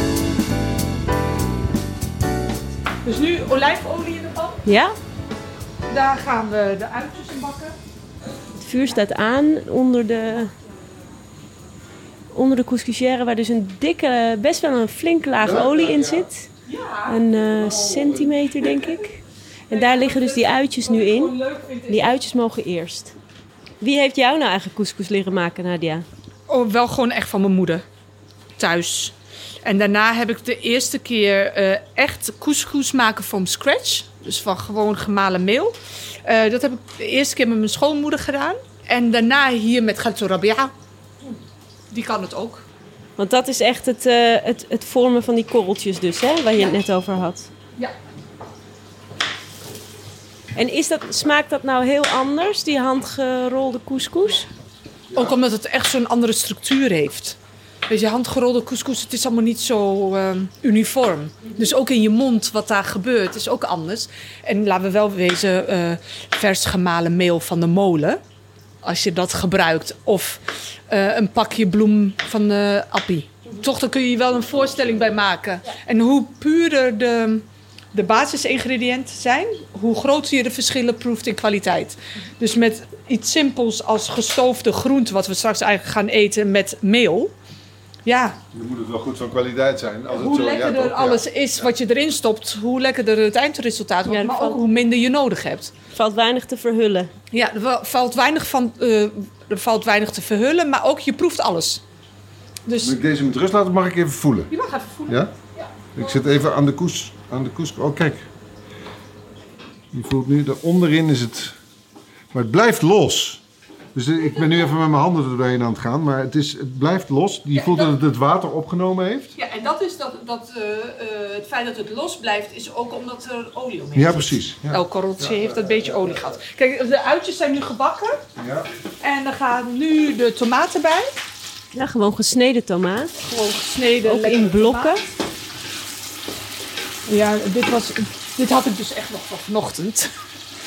Dus nu olijfolie in de pan. Ja? Daar gaan we de uitjes in bakken. Het vuur staat aan onder de, onder de couscousière, waar dus een dikke, best wel een flinke laag olie in zit. Een eh, centimeter, denk ik. En daar liggen dus die uitjes nu in. Die uitjes mogen eerst. Wie heeft jou nou eigenlijk couscous leren maken, Nadia? Oh, wel gewoon echt van mijn moeder. Thuis. En daarna heb ik de eerste keer eh, echt couscous maken from scratch. Dus van gewoon gemalen meel. Eh, dat heb ik de eerste keer met mijn schoonmoeder gedaan. En daarna hier met Gato Rabia. Die kan het ook. Want dat is echt het, eh, het, het vormen van die korreltjes dus, hè? Waar je het net over had. Ja. En is dat, smaakt dat nou heel anders, die handgerolde couscous? Ook omdat het echt zo'n andere structuur heeft. Weet je, handgerolde couscous, het is allemaal niet zo eh, uniform. Dus ook in je mond, wat daar gebeurt, is ook anders. En laten we wel wezen, eh, vers gemalen meel van de molen. Als je dat gebruikt. Of eh, een pakje bloem van de appie. Toch, daar kun je je wel een voorstelling bij maken. En hoe puurder de, de basisingrediënten zijn, hoe groter je de verschillen proeft in kwaliteit. Dus met iets simpels als gestoofde groente, wat we straks eigenlijk gaan eten met meel. Ja, Dan moet het wel goed van kwaliteit zijn. Als het hoe zo, ja, lekkerder ja. alles is wat je erin stopt, hoe lekkerder het eindresultaat wordt, Ja, maar valt- ook hoe minder je nodig hebt. Valt weinig te verhullen. Ja, er valt weinig, van, eh, er valt weinig te verhullen, maar ook je proeft alles. Dus Moet ik deze met rust laten, mag ik even voelen? je mag even voelen. Ja? Ik zit even aan de koes. Aan de koes. Oh, kijk. Je voelt nu, de onderin is het... Maar het blijft los. Dus ik ben nu even met mijn handen er doorheen aan het gaan. Maar het, is, het blijft los. Je voelt dat het het water opgenomen heeft. Ja, en dat is dat, dat, eh, eh, het feit dat het los blijft, is ook omdat er olie omheen Ja, zit. precies. Ja. Elk korreltje heeft een beetje olie gehad. Kijk, de uitjes zijn nu gebakken. Ja. En dan gaan nu de tomaten bij. Ja, gewoon gesneden tomaat. Gewoon gesneden. Ook in blokken. tomaat. Ja, dit, was, dit had ik dus echt nog van vanochtend.